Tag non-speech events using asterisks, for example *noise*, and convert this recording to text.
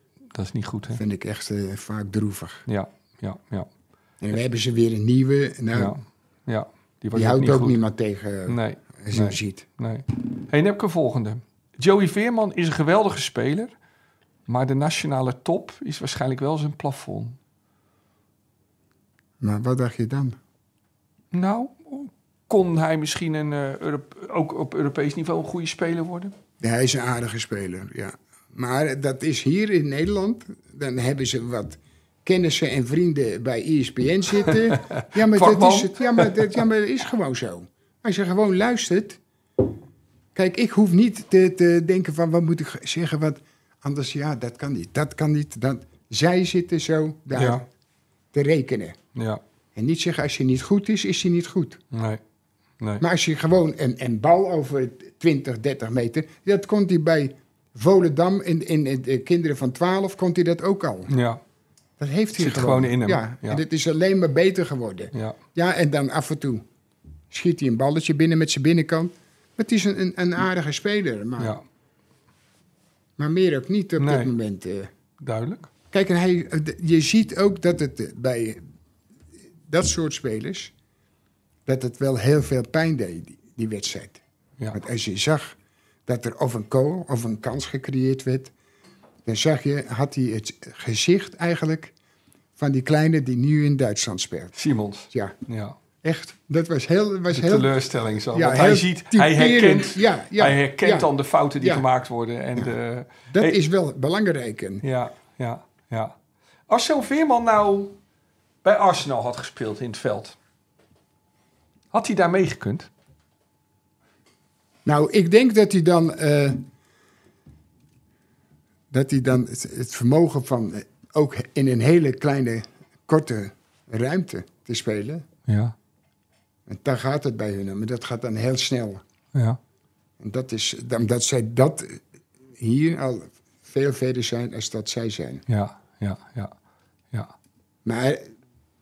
dat is niet goed, hè? vind ik echt eh, vaak droevig. Ja, ja, ja. En we hebben ze weer een nieuwe. Nou, ja. ja. Die was die houdt niet ook goed. niemand tegen eh, Nee, als je hem nee. ziet. nee. Hey, dan heb ik een volgende. Joey Veerman is een geweldige speler, maar de nationale top is waarschijnlijk wel zijn plafond. Maar wat dacht je dan? Nou, kon hij misschien een, eh, Europe- ook op Europees niveau een goede speler worden? Ja, hij is een aardige speler, ja. Maar dat is hier in Nederland. Dan hebben ze wat kennissen en vrienden bij E ESPN *laughs* zitten. Ja, maar dat Vakman. is, het. Ja, maar dat, ja, maar dat is gewoon zo. Als je gewoon luistert. Kijk, ik hoef niet te, te denken van wat moet ik zeggen, want anders ja, dat kan niet, dat kan niet. Dat, zij zitten zo daar Ja. te rekenen. Ja, En niet zeggen als je niet goed is, is hij niet goed. nee. nee. Maar als je gewoon een, een bal over 20, 30 meter. Dat komt hij bij Volendam in, in, in de kinderen van 12 komt hij dat ook al. Ja, Dat heeft hij Zit gewoon. gewoon in hem, Ja, ja. en het is alleen maar beter geworden. ja. Ja, en dan af en toe schiet hij een balletje binnen met zijn binnenkant. Maar het is een, een, een aardige speler. Maar, Ja, maar meer ook niet op Nee. dit moment. eh. duidelijk. Kijk, en hij, eh, je ziet ook dat het eh, bij dat soort spelers... dat het wel heel veel pijn deed, die- die wedstrijd. Ja, Want als je zag dat er of een goal of een kans gecreëerd werd, dan zag je, had hij het gezicht eigenlijk van die kleine die nu in Duitsland speelt. Simons. Ja, Ja, echt. Dat was heel. Was de heel teleurstelling zo. ja, want hij heel ziet, hij typerend. herkent, Ja, ja, hij herkent ja. dan de fouten die Ja. gemaakt worden. En de, Dat Hey. is wel belangrijk. En ja, ja, ja. Als zo'n Veerman nou bij Arsenal had gespeeld in het veld, had hij daar meegekund? Nou, ik denk dat hij dan. eh, dat hij dan het, het vermogen van. eh, ook in een hele kleine, korte ruimte te spelen. Ja, En daar gaat het bij hun om. Maar dat gaat dan heel snel. ja, En dat is, omdat zij dat hier al veel verder zijn als dat zij zijn. ja, ja, ja. ja. Maar